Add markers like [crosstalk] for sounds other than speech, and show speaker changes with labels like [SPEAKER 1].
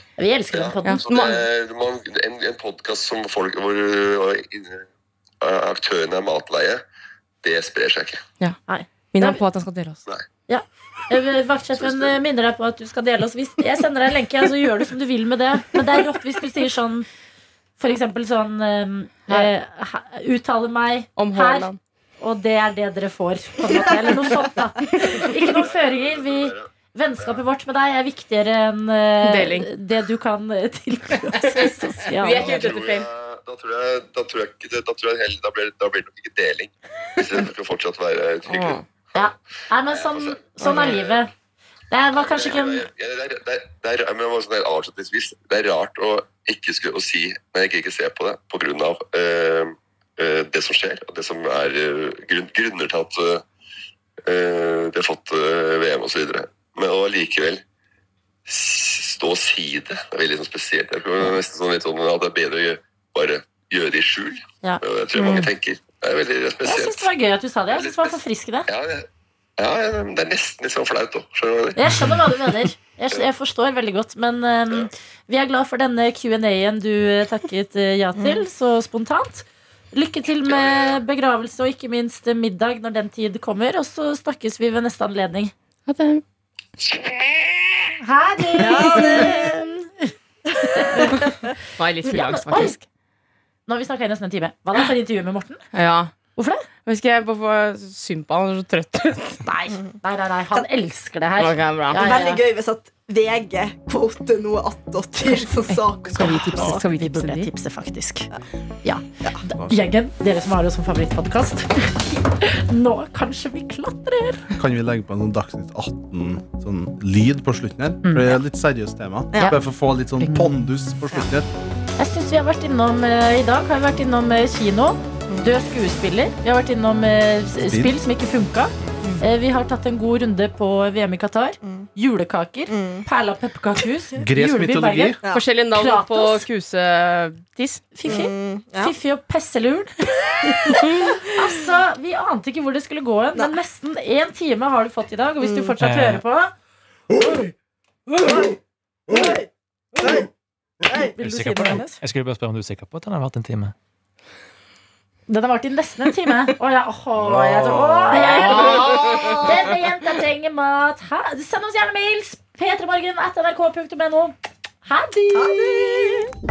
[SPEAKER 1] Vi elsker den podden.
[SPEAKER 2] Så det, er- man, en en podkast som folk hvor eh, in- eh, aktørene er matleie, det sprer seg ikke.
[SPEAKER 3] Minn ham på at han skal dele oss.
[SPEAKER 1] Eh, Vaktsjefen eh, minner deg på at du skal dele oss. Hvis jeg sender deg en lenke, og så gjør du som du vil med det. Men det er rått hvis du sier sånn for eksempel sånn eh, eh, he- Uttaler meg
[SPEAKER 3] Om
[SPEAKER 1] her,
[SPEAKER 3] Haaland.
[SPEAKER 1] og det er det dere får. På en måte, eller noe sånt, da. Ikke noen føringer. Vi, vennskapet vårt med deg er viktigere enn eh,
[SPEAKER 3] Deling.
[SPEAKER 1] det du kan eh, tilby oss
[SPEAKER 3] [laughs]
[SPEAKER 1] i sosiale
[SPEAKER 3] Vi er ikke ute
[SPEAKER 2] Da tror
[SPEAKER 3] etter
[SPEAKER 2] jeg-
[SPEAKER 3] fame.
[SPEAKER 2] Da tror jeg, da tror jeg ikke det- Da, tror jeg heller, da, blir, da blir det nok ikke deling. Hvis det skal fortsatt være hyggelig.
[SPEAKER 1] Nei, men sånn, sånn er livet. Det var kanskje ikke en
[SPEAKER 2] det, er- det, er- det, er- det er- men bare sånn der avslutningsvis, det er rart å ikke skulle å si Når jeg ikke- ikke ser på det på grunn av øh, øh, det som skjer, og det som er øh, grunn, grunner til at øh, øh, de har fått øh, VM osv. Men å allikevel s- stå og si det, det er veldig sånn spesielt. Jeg tror det er nesten sånn litt sånn at det er bedre å gjøre, bare gjøre det i skjul.
[SPEAKER 1] Ja. Mm.
[SPEAKER 2] Det er jo det jeg tror mange tenker. Det er veldig
[SPEAKER 1] Jeg syns
[SPEAKER 2] spesielt.
[SPEAKER 1] det var gøy at du sa det. Jeg syns det var forfriskende.
[SPEAKER 2] Ja, ja, ja, ja, men det er nesten litt sånn flaut òg. Skjønner du hva jeg mener?
[SPEAKER 1] Jeg skjønner hva du mener. Jeg, skj- jeg forstår veldig godt. Men eh, vi er glad for denne Q&A-en du eh, takket eh, ja
[SPEAKER 3] Mm.
[SPEAKER 1] til så spontant. Lykke til med begravelse og ikke minst eh, middag når den tid kommer. Og så snakkes vi ved neste anledning.
[SPEAKER 3] Ha det.
[SPEAKER 1] Ha det!
[SPEAKER 3] Nå er jeg litt
[SPEAKER 1] Ja, men-
[SPEAKER 3] fullangst, faktisk.
[SPEAKER 1] Nå har vi snakka i nesten en time. Hva da for intervjuet med Morten?
[SPEAKER 3] Ja.
[SPEAKER 1] Hvorfor det?
[SPEAKER 3] Jeg husker jeg bare får synd på han, han er så trøtt.
[SPEAKER 1] Nei, nei, nei, nei. han elsker det her.
[SPEAKER 3] Ok,
[SPEAKER 1] Ja,
[SPEAKER 3] bra.
[SPEAKER 1] ja,
[SPEAKER 4] Veldig
[SPEAKER 1] ja.
[SPEAKER 4] gøy hvis at VG kvoter noe attåtil som sak.
[SPEAKER 3] Skal vi tipse, skal vi
[SPEAKER 1] Vi
[SPEAKER 3] tipse
[SPEAKER 1] burde
[SPEAKER 3] de?
[SPEAKER 1] tipse, faktisk. Ja. Da- Gjengen, dere som har oss som favorittpodkast. [laughs] Nå kanskje vi klatrer.
[SPEAKER 5] Kan vi legge på noen Dagsnytt 18 sånn lyd på slutten her? For det er
[SPEAKER 1] Mm.
[SPEAKER 5] litt seriøst tema.
[SPEAKER 4] Ja.
[SPEAKER 5] Bare for å få litt sånn pondus på slutten her.
[SPEAKER 1] Jeg synes vi har vært innom eh, I dag har vi vært innom eh, kino Død skuespiller Vi har vært innom eh, s-
[SPEAKER 5] Spill.
[SPEAKER 1] spill som ikke funket Eh, Vi har tatt en god runde på eh, VM i Qatar Julekaker Perla pepperkakehus
[SPEAKER 5] Gresk
[SPEAKER 1] juleby i
[SPEAKER 5] mytologi.
[SPEAKER 1] Bergen.
[SPEAKER 4] Ja.
[SPEAKER 3] Forskjellige navn på
[SPEAKER 1] Kratos.
[SPEAKER 3] kusetiss.
[SPEAKER 1] Fifi
[SPEAKER 4] Mm, ja.
[SPEAKER 1] Fiffi og pesseluren. [laughs] altså, Vi ante ikke
[SPEAKER 6] Mm.
[SPEAKER 1] hvor det skulle gå hen, men nesten én time har du fått i dag. Og hvis du fortsatt
[SPEAKER 6] Eh.
[SPEAKER 1] hører på
[SPEAKER 6] Er
[SPEAKER 3] Vil
[SPEAKER 6] du
[SPEAKER 3] du si
[SPEAKER 6] sikker
[SPEAKER 3] det,
[SPEAKER 6] på det?
[SPEAKER 3] Johannes?
[SPEAKER 6] Jeg skulle bare spørre om du er sikker på at den har vært en time.
[SPEAKER 1] Den har vart i nesten en time. Å, ja. Åh, jeg, åh, jeg,
[SPEAKER 6] Ah!
[SPEAKER 1] denne jenta trenger mat. Hæ? Send oss gjerne mails. p3morgen.nrk.no. Ha det!